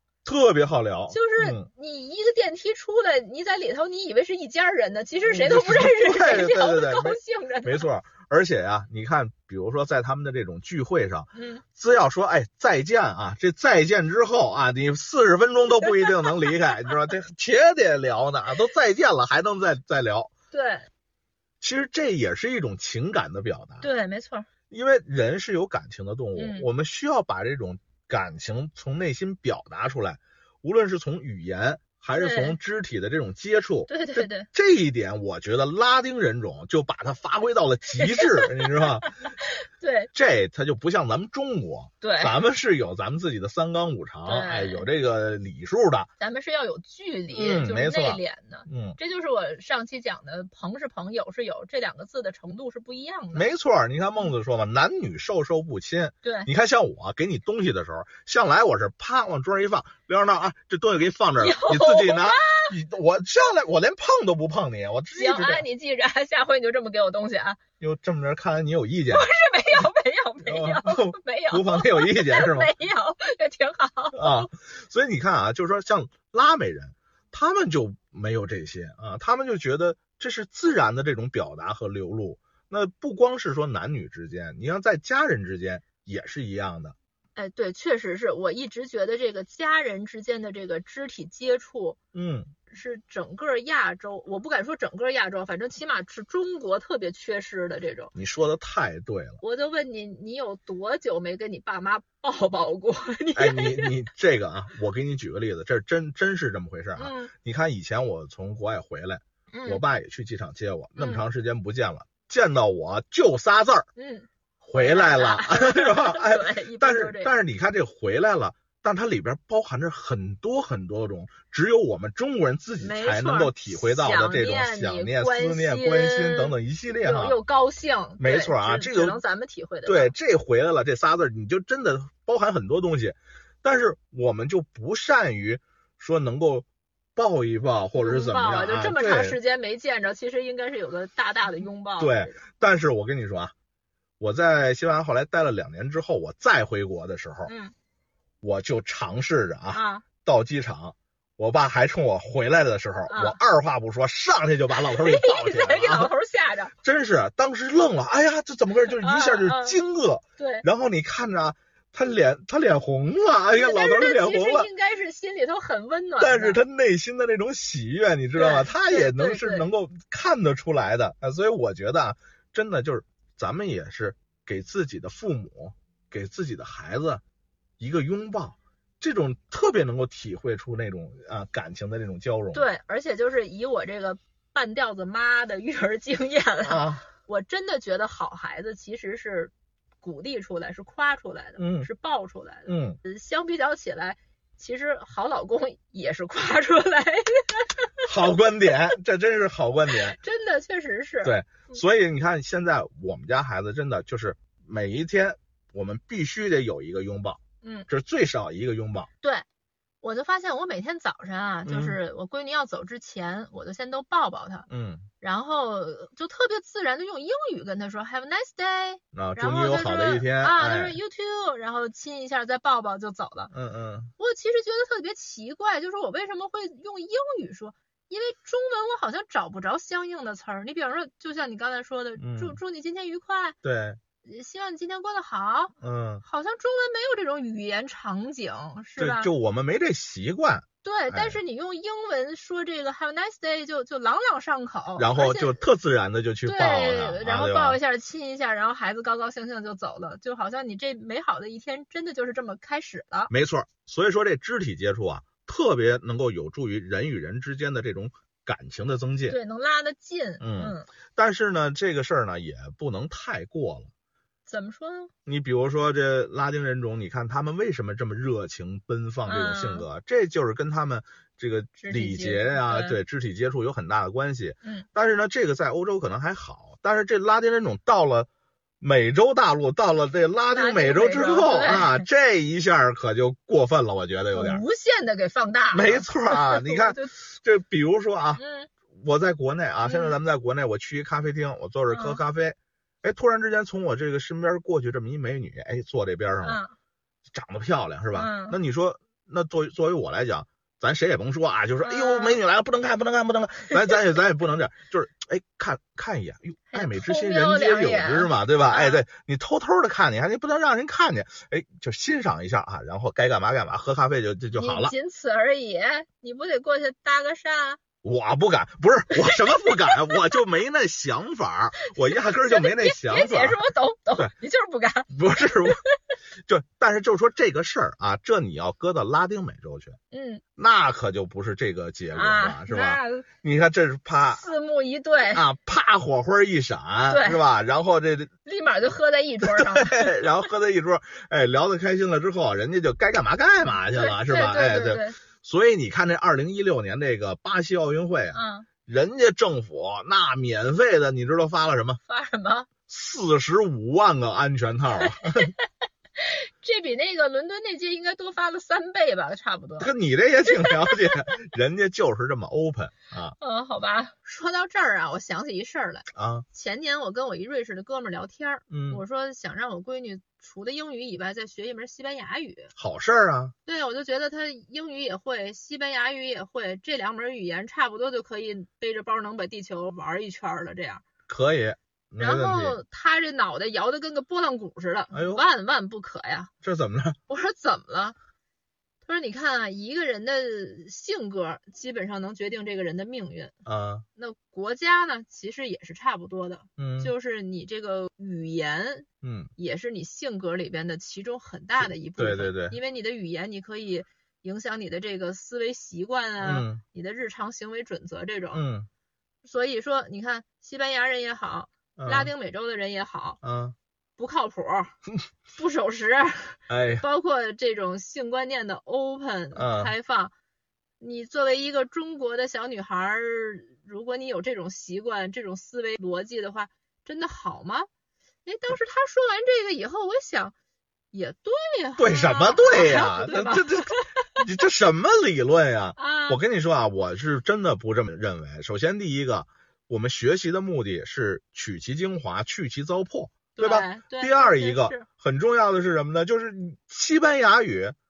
特别好聊，就是嗯你一个电梯出来，你在里头，你以为是一家人呢，其实谁都不认识嗯对对谁，聊对对的对高没兴着呢。没，错。而且啊，你看，比如说在他们的这种聚会上。嗯，只要说哎再见啊，这再见之后啊，你四十分钟都不一定能离开，你知道吧？这且得聊呢，啊都再见了还能再再聊。对其实这也是一种情感的表达，，对，没错，因为人是有感情的动物，嗯我们需要把这种感情从内心表达出来，无论是从语言还是对从肢体的这种接触，对对对，这一点我觉得拉丁人种就把它发挥到了极 致，你知道吧？对这它就不像咱们中国，对，咱们是有咱们自己的三纲五常，哎对哎，有这个礼数的，咱们是要有距离，嗯就是没内错敛的。嗯，这就是我上期讲的“朋是朋，友是友”这两个字的程度是不一样的。没错儿。你看孟子说嘛，男女授受不亲。对，你看像我给你东西的时候，向来我是啪往桌上一放，刘老大啊，这东西给你放这儿了，你自己拿。你我向来我连碰都不碰你，我直接行就这啊，样。你记着啊，下回你就这么给我东西啊。哟，这么着，看来你有意见， 没有没有没有哦 没有 厨房得有意见是吗？ 没有，也挺好。 啊，所以你看啊，就是说像拉美人，他们就没有这些啊，他们就觉得这是自然的这种表达和流露。那不光是说男女之间，你像在家人之间也是一样的。哎，对，确实是我一直觉得这个家人之间的这个肢体接触嗯，是整个亚洲，我不敢说整个亚洲，反正起码是中国特别缺失的这种。你说的太对了。我就问你，你有多久没跟你爸妈抱抱过？ 你哎，你你这个啊，我给你举个例子，这真真是这么回事啊。嗯你看以前我从国外回来，我嗯爸也去机场接我，那么嗯长时间不见了，见到我就仨字儿，嗯，回来 了， 是吧？哎，对，一般但都是这样。但是你看这回来了，但它里边包含着很多很多种，只有我们中国人自己没才错能够体会到的这种想念想你念、关思念、心关心等等一系列哈又。又高兴，啊没对错啊只这个只能咱们体会的。对，，这回来了这仨字儿，你就真的包含很多东西，但是我们就不善于说能够抱一抱或者是怎么样、啊、就这么长对时间没见着，其实应该是有个大大的拥抱。对，但是我跟你说啊，我在西班牙后来待了两年之后，我再回国的时候，嗯我就尝试着啊，啊，到机场，我爸还冲我回来的时候，啊哎我二话不说上去就把老头给 抱起来给老了、啊，头吓着。真是当时愣了，哎呀，这怎么回事？就是一下就啊是啊惊愕，对，然后你看着啊，他脸他脸红了， 哎呀，老但头是儿脸他其红了实。应该是心里头很温暖的。 但是他内心的那种喜悦，你知道吗？对他也对能对是对能够看得出来的啊，所以我觉得啊，真的就是咱们也是给自己的父母、给自己的孩子一个拥抱，这种特别能够体会出那种啊感情的那种交融。对，而且就是以我这个半吊子妈的育儿经验啊， 啊，我真的觉得好孩子其实是鼓励出来，是夸出来的，嗯是抱出来的。嗯，呃相比较起来，其实好老公也是夸出来， 好观点，这真是好观 点。真的确实是。对所以你看，现在我们家孩子真的就是每一天，我们必须得有一个拥抱，嗯，这是最少一个拥抱。对，我就发现我每天早晨啊，就嗯是我闺女要走之前，我就先都抱抱她，嗯，然后就特别自然的用英语跟她说 Have a nice day，啊，祝然你后有她说好的一天。啊，她哎说 You too，然后亲一下再抱抱就走了。嗯嗯我其实觉得特别奇怪，就是我为什么会用英语说？因为中文我好像找不着相应的词儿。你比方说，就像你刚才说的，祝嗯祝你今天愉快，对，呃希望你今天过得好，嗯，好像中文没有这种语言场景，是吧对，？就我们没这习惯，对，哎但是你用英文说这个 “Have a nice day” 就就朗朗上口，然后哦而且就特自然的就去抱了，啊对，然后抱一下，下、亲一下，然后孩子高高兴兴就走了，就好像你这美好的一天真的就是这么开始了。没错。所以说这肢体接触啊，特别能够有助于人与人之间的这种感情的增进。对，能拉得近。嗯但是呢，这个事儿呢也不能太过了。怎么说呢？你比如说这拉丁人种，你看他们为什么这么热情奔放这种性嗯格，这就是跟他们这个肢体礼接节触呀、对对肢体接触有很大的关系。嗯，但是呢，这个在欧洲可能还好，但是这拉丁人种到了美洲大陆，到了这拉拉丁丁美洲美之洲后对啊，这一下可就过分了，我觉得有点儿。无限的给放大了。没错啊，你看 我就这，比如说啊，嗯我在国内啊，现在嗯咱们在国内，我去一咖啡厅，我坐着喝嗯咖啡，哎，突然之间从我这个身边过去这么一美女，哎，坐这边上了，嗯，长得漂亮是吧嗯？那你说，那作为作为我来讲，咱谁也甭说啊，就说哎呦，嗯美女来了，不能看，不能看，不能看，咱咱也咱也不能这样，就是哎，看看一眼，哟，哎爱美之偷心，瞄人皆两有眼之嘛，对吧？哎，嗯对你偷偷的看，你还你不能让人看见，哎，就欣赏一下啊，然后该干嘛干嘛，喝咖啡就就就你好了。仅此而已，你不得过去搭个讪？啊我不敢，不是我什么不敢，我就没那想法儿，我压根儿就没那想别法解儿释，，我懂懂对，你就是不敢。不是我， 就但是就是说这个事儿啊，这你要搁到拉丁美洲去，嗯那可就不是这个结果了，啊，是吧？那你看这是啪四目一对，啊，啪火花一闪，对是吧？然后这 立马就喝在一桌上了。这，然后喝在一桌，哎，聊得开心了之后，人家就该干嘛干嘛去对 了，是吧？对哎，对对，，所以你看这二零一六年这个巴西奥运会啊，嗯，人家政府那免费的，你知道发了什么？发什么？四十五万个安全套 啊，这比那个伦敦那届应该多发了三倍吧，差不多。跟你这也挺了解，人家就是这么 open 啊嗯，好吧。说到这儿啊，我想起一事儿来。啊，前年我跟我一瑞士的哥们儿聊天儿，嗯，我说想让我闺女除了英语以外再学一门西班牙语。好事儿啊，对，我就觉得他英语也会，西班牙语也会，这两门语言差不多就可以背着包能把地球玩一圈儿了。这样，可以，没然问题。后他这脑袋摇得跟个拨浪鼓似的，哎呦万万不可呀！这怎么了？我说怎么了？他说你看啊，一个人的性格基本上能决定这个人的命运。啊，那国家呢，其实也是差不多的，嗯，就是你这个语言嗯，也是你性格里边的其中很大的一部对分。对对因为你的语言，你可以影响你的这个思维习惯啊，嗯你的日常行为准则这种。嗯，所以说，你看西班牙人也好，嗯拉，丁美洲的人也好，嗯，不靠 谱，不守时，哎呀，包括这种性观念的 open 嗯开放。你作为一个中国的小女孩儿，如果你有这种习惯、这种思维逻辑的话，真的好吗？哎，当时他说完这个以后，我想也 对呀、对什么对呀、 对吧这？这这你这什么理论呀、 啊，我跟你说啊，我是真的不这么认为。首先，第一个，我们学习的目的是取其精华，去其糟粕，对吧？？对第二对一个是很重要的是什么呢？就是西班牙语